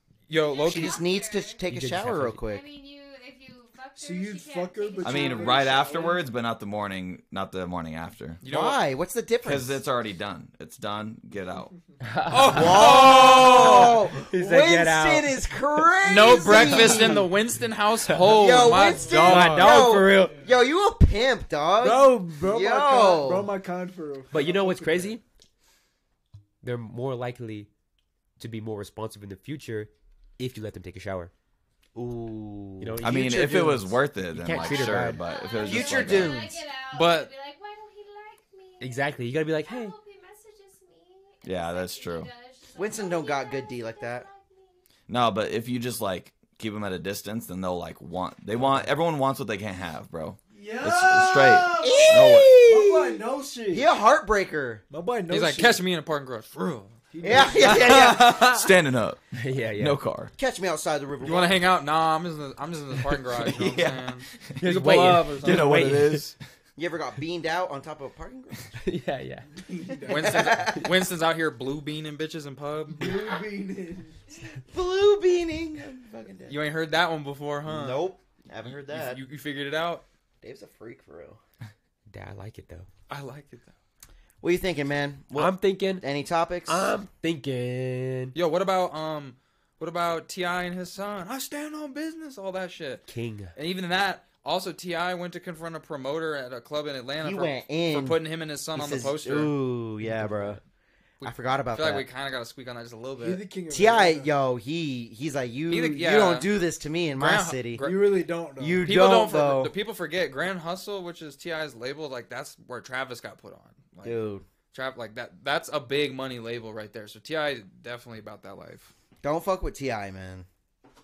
yo She loki just needs to sh- take You a did shower just- real I quick. mean, you if you fuck her, So you'd she fuck can't her, take but I a you mean, don't shower. really right shower? afterwards, but not the morning, not the morning after. you know what? Why? What's the difference? Because it's already done. It's done. Get out. Oh, He said, Winston "Get out." is crazy. no breakfast in the winston household Yo, my Winston, dog. My dog Yo. for real. Yo, you a pimp, dog? Bro, bro, Yo. my con, bro, my con for. a- But you know what's crazy? They're more likely to be more responsive in the future if you let them take a shower. Ooh. You know, I mean, future if it was dudes. worth it, then can't like treat her sure. bad. But if it was Future just like dude. dudes. a- When I get out, But- I'd be like, why don't he like me? exactly, you gotta be like, I hey, hope he messages me. And Yeah, it's like, that's he true. does. She's like, Winston "Oh, don't he got does. good D He like does that." like me." no, but if you just like keep them at a distance, then they'll like want. They want. Everyone wants what they can't have, bro. Yeah. It's, it's straight. No way. My boy knows shit. He a heartbreaker. My boy knows. he's like shit. catch me in a parking garage for real He Yeah, knows- yeah, yeah, yeah. Standing up. yeah, yeah. No car. Catch me outside the river. you want to hang out? Nah, I'm just in the, I'm just in the parking garage. You know what I'm Yeah. saying? Just You can wait. pull up or Just You know what wait. it is. You ever got beaned out on top of a parking garage? yeah, yeah. Winston's, Winston's out here blue beaning bitches in pub. Blue bean. Blue beaning. I'm fucking dead. You ain't heard that one before, huh? Nope. Haven't heard You- that. You, you figured it out. Dave's a freak for real. Dad, I like it though. I like it though. What are you thinking, man? What, I'm thinking. any topics? I'm thinking. Yo, what about um, what about Ti and his son? I stand on business, all that shit. King. And even that, also Ti went to confront a promoter at a club in Atlanta He for, went in. for putting him and his son He on says- the poster. Ooh, yeah, bro. I forgot I about feel that. like we kind of got to squeak on that just a little You're bit. the king of Ti, Atlanta. yo, he he's like you. Neither- You yeah. don't do this to me in my Ground- city. gr- You really don't know. you People don't, don't, though, for, the people forget Grand Hustle, which is Ti's label. Like that's where Travis got put on. Like, dude. Trav, like that. That's a big money label right there. So Ti definitely about that life. Don't fuck with Ti, man.